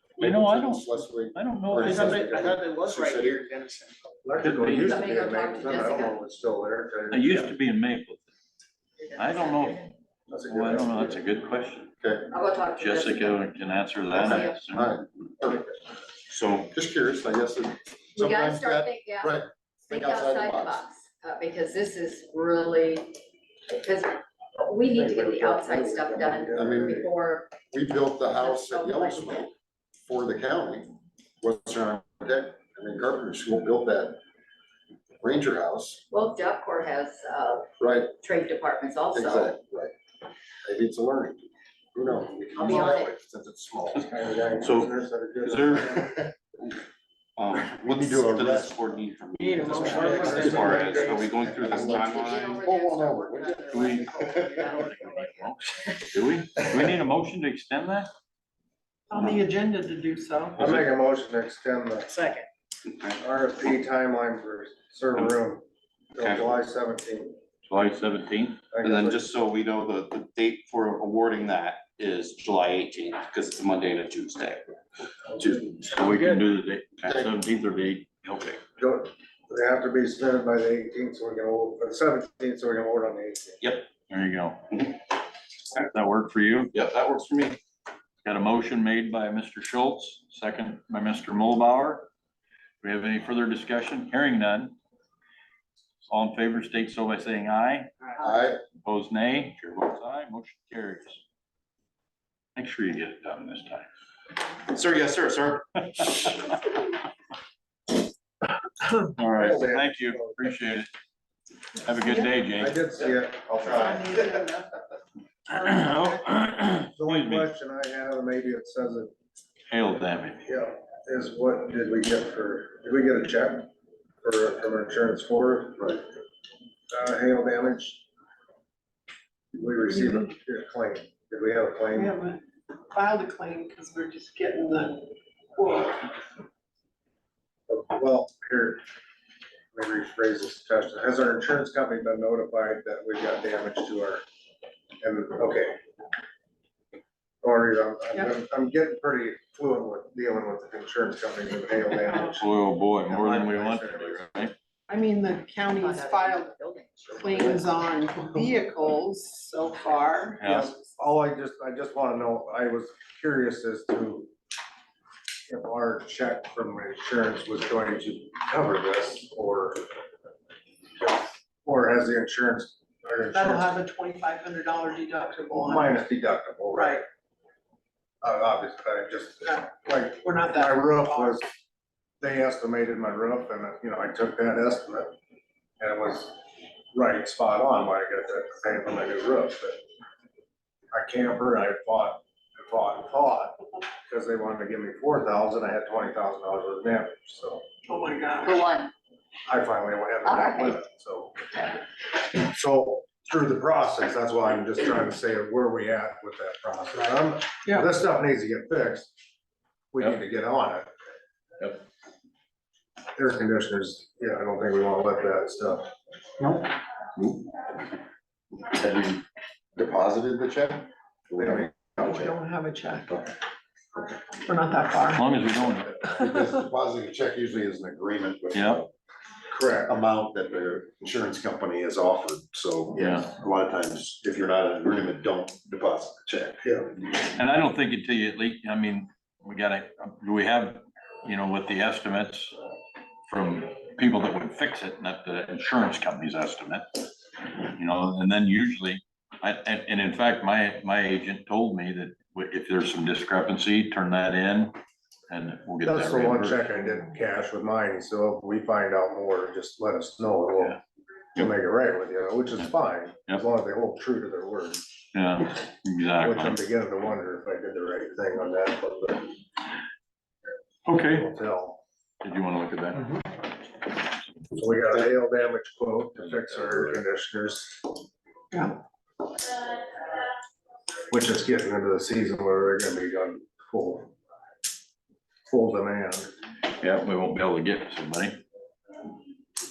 You know, I Mapleton, don't- Schleswig? I don't Or know. I if is thought it's- that- they, I thought it was right here in Denison. Electrical Could be. used to be Somebody in go talk to Mapleton, I don't know if it's still there. It used to be in Mapleton. I don't know. if- That's a good Well, I don't know. That's a answer. good question. I'll go talk to Jessica can answer that. I assume. All right, perfect. So, Just curious, I guess. it- We gotta sometimes start that- thinking, yeah. Right, think outside the box, uh, because this is really, because we need to get the outside stuff done I mean, before, we built the house at Yellowstone for the county, Western Architect, and then Carpenter School built that Ranger House, well, Job Corps has, uh, right, trade departments also. exactly, right. Maybe it's a learning, who knows? We can I'll use be it on that it. way, Since it's small. So, is is there, um, what's We do a the rest. next board need from me? Need a at this motion. point? As far as, are we going through this Just need to get timeline? over Oh, that well, no, stuff. we- Not their we- life, hopefully, I don't not. think we need a motion. Do we? Do we need a motion to extend that? on the agenda to do so. I'll make a motion to extend the Second. RFP timeline for server room Okay. till July seventeenth. July seventeenth? And then just so we know, the, the date for awarding that is July eighteenth, because it's a Monday and a Tuesday. So we can do the date, seventeenth or the eight, okay. Don't, they have to be submitted by the eighteenth, so we can, vote- uh, seventeenth, so we can vote on the eighteenth. There you go. Does that work for you? Yep, that works for me. Got a motion made by Mr. Schultz, second by Mr. Mulbauer. Do we have any further discussion? Hearing none. All in favor state so by saying aye. I, Opposed, nay. Chair votes aye. Motion carries. Make sure you get it done this time. Sir, yes, sir, sir. All right, thank you. Appreciate it. Have a good day, I Jake. did see it. I'll try. The only Excuse me. question I have, and maybe it says it, Hail damage. yeah, is what did we get for, did we get a check for, from insurance for, right, uh, hail damage? Did we receive a a claim? Did we have a We claim? haven't filed a claim because we're just getting the quote. Well, here, let me rephrase this question. Has our insurance company been notified that we've got damage to our, and, okay. Or, I'm, I'm, I'm getting pretty fluent with dealing with the insurance company with hail damage. Oh, boy, more than we want to do, right? I mean, the county's filed Building. claims on vehicles so far. Yeah. All I just, I just wanna know, I was curious as to if our check from insurance was going to cover this, or or has the insurance, our That'll insurance have a twenty-five hundred dollar deductible on it. minus deductible, right? Right, Uh, obviously, I just, like, we're not my that, roof was, they estimated my roof and, you know, I took that estimate. And it was right, spot on, when I got that, pay for my new roof, but. I camper, I fought, and fought, and fought, because they wanted to give me four thousand, I had twenty thousand dollars worth of damage, so. oh my gosh. For one, I finally went ahead and back with it, so. So through the process, that's why I'm just trying to say where we at with that process. Um, Yeah. This stuff needs to get fixed. We need to get on it. Yep. Air conditioners, yeah, I don't think we wanna let that stuff. have you deposited the check? They don't even- We don't have a check. We're not that As far. long as we don't, Because depositing a check usually is an agreement with. Yeah. Correct. amount that their insurance company has offered, so. Yeah. A lot of times, if you're not in agreement, don't deposit the check. And I don't think until you at least, I mean, we gotta, do we have, you know, with the estimates from people that would fix it, not the insurance company's estimate. You know, and then usually, I, and, and in fact, my, my agent told me that if there's some discrepancy, turn that in and we'll get That's that the one reimbursed. check I didn't cash with mine, so if we find out more, just let us know, and we'll, we'll make it right with you, which is fine, Yep. as long as they hold true to their word. Yeah, Which I'm exactly. beginning to wonder if I did the right thing on that, one, but Okay, we'll tell. did you wanna look at that? Mm-hmm. So we got a hail damage quote to fix our air conditioners. Yeah. Which is getting into the season where they're gonna be on full, full demand. Yeah, we won't be able to get somebody.